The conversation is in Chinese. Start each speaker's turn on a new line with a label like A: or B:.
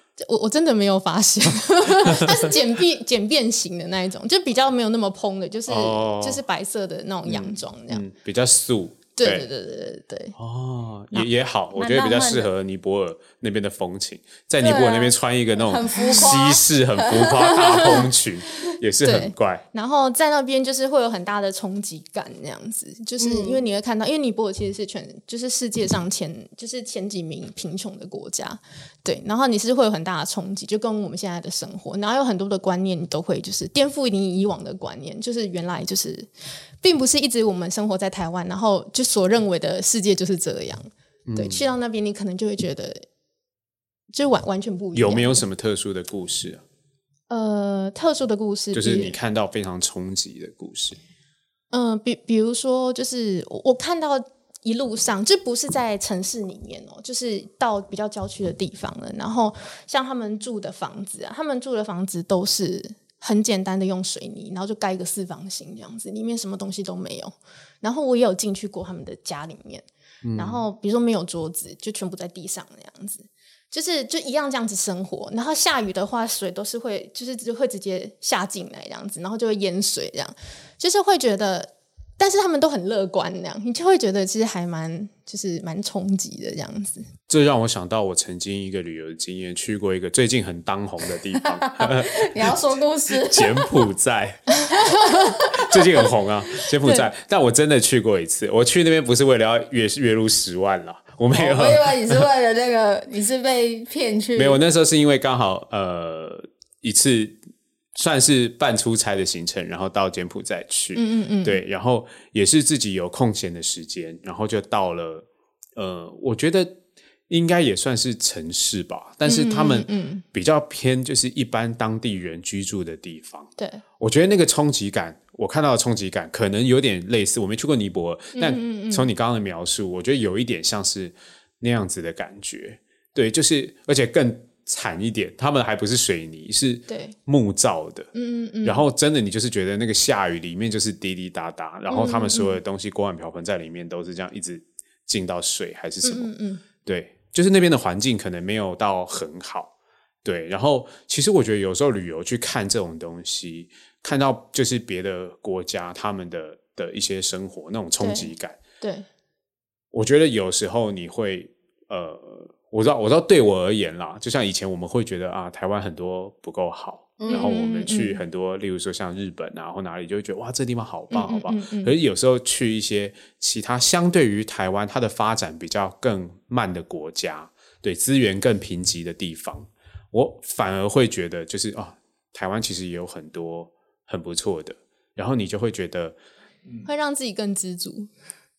A: 我我真的没有 发现，它是简便简便型的那一种，就比较没有那么蓬的，就是、
B: 哦
A: 就是白色的那种洋装这样。
B: 嗯，比较素。
A: 对对对对对对，
B: 哦，也也好，我觉得
C: 蛮
B: 比较
C: 浪漫
B: 适
C: 的啊
B: 合尼泊尔那边的风情，在尼泊尔那边穿一个那种
C: 很浮
B: 西
C: 夸
B: 式很浮夸大蓬裙，也是很
A: 对
B: 怪。
A: 然后在那边就是会有很大的冲击感，这样子，就是因
B: 嗯
A: 为你会看到，因为尼泊尔其实是全就是世界上前就是前几名贫穷的国家，对，然后你是会有很大的冲击，就跟我们现在的生活，然后有很多的观念你都会就是颠覆你以往的观念，就是原来就是并不是一直我们生活在
B: 嗯
A: 台湾，然后就所认为的世界就是这样，对，去到那边你可能就会觉得就是完完全不一样。
B: 有没有什么特殊的故事啊？
A: 呃特殊的故事？
B: 就是
A: 比
B: 你看到非常冲击的故事，
A: 嗯，比比如说，就是我我看到一路上，这不是在城市里面哦，就是到比较郊区的地方了。然后像他们住的房子啊，他们住的房子都是很简单的用水泥，然后就盖一个四方形这样子，里面什么东西都没有。然后我也有进去过他们的家里面，然后比如说没有桌子，就全部在地上那样子。就是就一样这样子生活，然后下雨的话，水都是会就是只会直接下进来这样子，然后就会淹水这样。就是会觉得，但是他们都很乐观，那样你就会觉得其实还蛮就是蛮冲击的这样子。
B: 这让我想到我曾经一个旅游的经验，去过一个最近很当红的地方，，
C: 你要说故事
B: 柬埔寨， 最近很红啊，柬埔寨。但我真的去过一次，我去那边不是为了要月月入十万啦，我没有，
C: 我哦以为你是为了那个，你是被骗去，
B: 没有，那时候是因为刚好呃一次算是半出差的行程，然后到柬埔寨去，嗯嗯嗯，对，然后也是自己有空闲的时间，然后就到了，呃，我觉得应该也算是城市吧，但是他们比较偏就是一般当地人居住的地方，
A: 对，
B: 我觉得那个冲击感，我看到的冲击感可能有点类似，我没去过尼泊尔，
A: 嗯
B: 但从你刚刚的描述，我觉得有一点像是那样子的感觉。对，就是而且更惨一点，他们还不是水泥，是
A: 对
B: 木造的。
A: 嗯嗯嗯，
B: 然后真的，你就是觉得那个下雨里面就是滴滴答答，然
A: 嗯
B: 后他们所有的东西锅碗瓢盆在里面都是这样一直进到水还是什么，
A: 嗯嗯，
B: 对，就是那边的环境可能没有到很好，对。然后其实我觉得有时候旅游去看这种东西，看到就是别的国家他们的的一些生活那种冲击感，
A: 对，
B: 我觉得有时候你会呃，我知道我知道对我而言啦，就像以前我们会觉得啊，台湾很多不够好。
A: 嗯
B: 然后我们去很多，例如说像日本啊或哪里，就会觉得哇，这地方好
A: 嗯
B: 棒，好棒。可是有时候去一些其他相对于台湾它的发展比较更慢的国家，对资源更贫瘠的地方，我反而会觉得就是啊，台湾其实也有很多很不错的，然后你就会觉得
A: 会让自己更知足。
B: 嗯